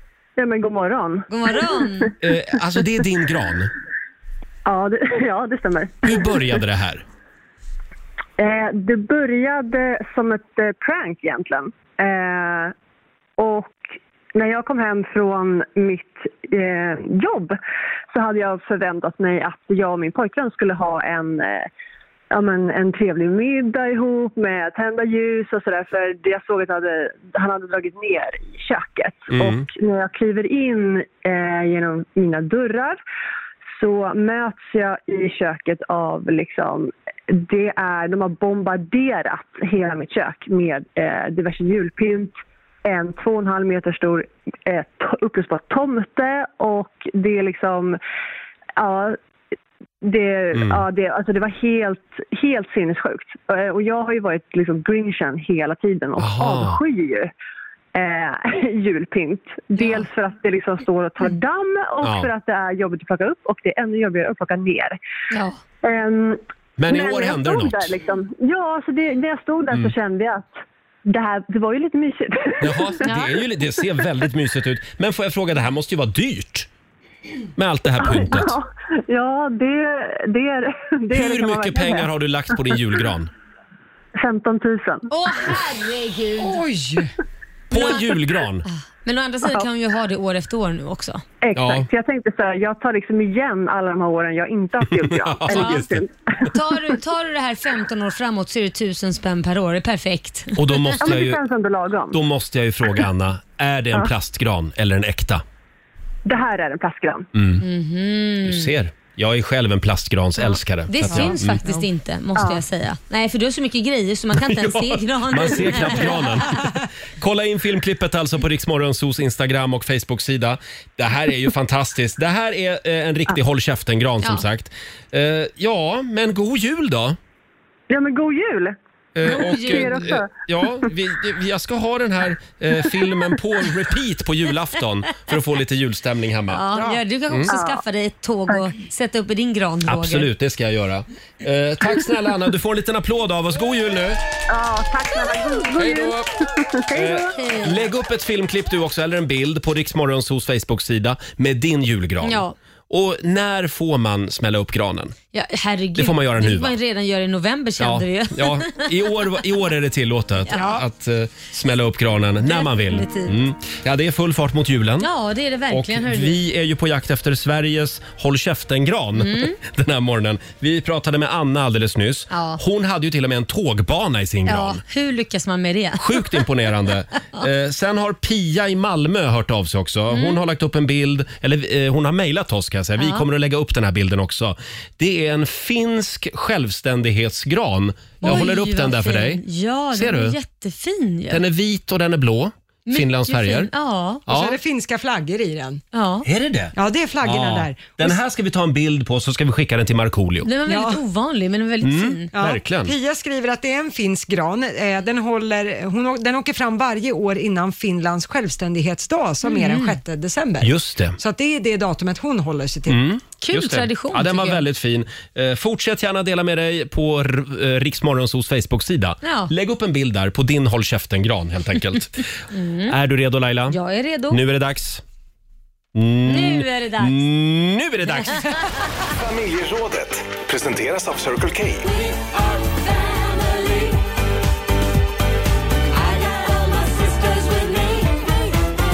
Ja, men god morgon. God morgon. Eh, alltså det är din gran. ja, det, ja, det stämmer. Hur började det här? Eh, det började som ett eh, prank egentligen. Eh, och när jag kom hem från mitt eh, jobb så hade jag förväntat mig att jag och min pojkvän skulle ha en, eh, ja, men en trevlig middag ihop med tända ljus och sådär för det jag såg att han hade, han hade dragit ner i köket. Mm. Och när jag kliver in eh, genom mina dörrar så möts jag i köket av liksom det är, de har bombarderat hela mitt kök med eh, diverse julpynt, en två och en halv meter stor eh, to- uppblåsbar tomte och det är liksom, ja, det, Mm. ja, det, alltså det var helt, helt sinnessjukt. Eh, Och jag har ju varit liksom grinchen hela tiden och avskyr ju eh, julpynt. Dels för att det liksom står och tar damm och Ja. för att det är jobbigt att plocka upp och det är ännu jobbigare att plocka ner. Ehm, Men i när år jag hände det stod något. Där, liksom, ja, alltså det, när jag stod där Mm. så kände jag att det, här, det var ju lite mysigt. Jaha, det, är ju, det ser väldigt mysigt ut. Men får jag fråga, det här måste ju vara dyrt? Med allt det här pyntet. Ja, ja det, det är det. är det Hur kan man mycket verkligen pengar säga. har du lagt på din julgran? 15 000. Åh herregud! Oj! På en julgran? Men å andra sidan kan hon ju ha det år efter år nu också. Exakt, så jag tänkte så här, jag tar liksom igen alla de här åren jag inte haft julgran. Ja, Eller just julpynt. Tar du, tar du det här 15 år framåt så är det 1000 spänn per år. Det är perfekt. Och då måste jag ju- ändå lagom. Då måste jag ju fråga Anna, är det en Ja. plastgran eller en äkta? Det här är en plastgran. Mm. Mhm. Du ser, jag är själv en plastgransälskare. Det Så att jag- syns mm. faktiskt inte, måste Ja. jag säga. Nej, för du har så mycket grejer så man kan inte ens Ja, se granen. Man ser knappt granen. Kolla in filmklippet alltså på Riksmorgonsos Instagram och Facebook-sida. Det här är ju fantastiskt. Det här är eh, en riktig håll käften-gran som Ja. sagt. Eh, Ja, men god jul då! Ja, men god jul! Eh, God och, jul. eh, eh, ja, vi, vi- jag ska ha den här eh, filmen på repeat på julafton för att få lite julstämning hemma. Ja, ja, du kan också Mm. skaffa dig ett tåg och sätta upp i din gran, Roger. Absolut, det ska jag göra. Eh, tack snälla Anna, du får en liten applåd av oss. God jul nu! Ja, tack snälla. God, god Hej jul! Eh, lägg upp ett filmklipp du också, eller en bild på Riksmorgonsos Facebook-sida med din julgran. Ja. Och när får man smälla upp granen? Ja, herregud. Det får man göra Det nu, får man redan göra i november Ja, kände du ju. ja, i, år, I år är det tillåtet Ja. att eh, smälla upp granen när man vill. Mm. Definitivt. Ja, det är full fart mot julen. Ja, det är det verkligen. Och hörru. vi är ju på jakt efter Sveriges håll käften-gran Mm. den här morgonen. Vi pratade med Anna alldeles nyss. Ja. Hon hade ju till och med en tågbana i sin ja, gran. hur lyckas man med det? Sjukt imponerande. Eh, sen har Pia i Malmö hört av sig också. Hon har lagt upp en bild, eller eh, hon har mejlat oss kan jag säga. Vi Mm. Ja. kommer att lägga upp den här bilden också. Det är en finsk självständighetsgran. Jag Oj, håller upp den vad där för fin. dig. Ja, Ser den du? är jättefin ju. Den är vit och den är blå. Finlands färger. Ja. Och så Ja. är det finska flaggor i den. Ja. Är det det? Ja, det är flaggorna Ja. där. Den här ska vi ta en bild på så ska vi skicka den till Markoolio. Den var väldigt ovanlig men den var väldigt Mm, fin. verkligen. Pia skriver att det är en finsk gran. Eh, Den, håller, hon, å- den åker fram varje år innan Finlands självständighetsdag som är den Mm. 6 december. Just det. Så att det är det datumet hon håller sig till. Mm, just det. Ja, den var väldigt fin. Eh, fortsätt gärna dela med dig på R- eh, Riksmorgonsos Facebook-sida. Ja. Lägg upp en bild där på din håll käften-gran helt enkelt. Mm. Är du redo Laila? Jag är redo. Nu är det dags. Mm. Nu är det dags. Nu är det dags. Familjerådet presenteras av Circle K.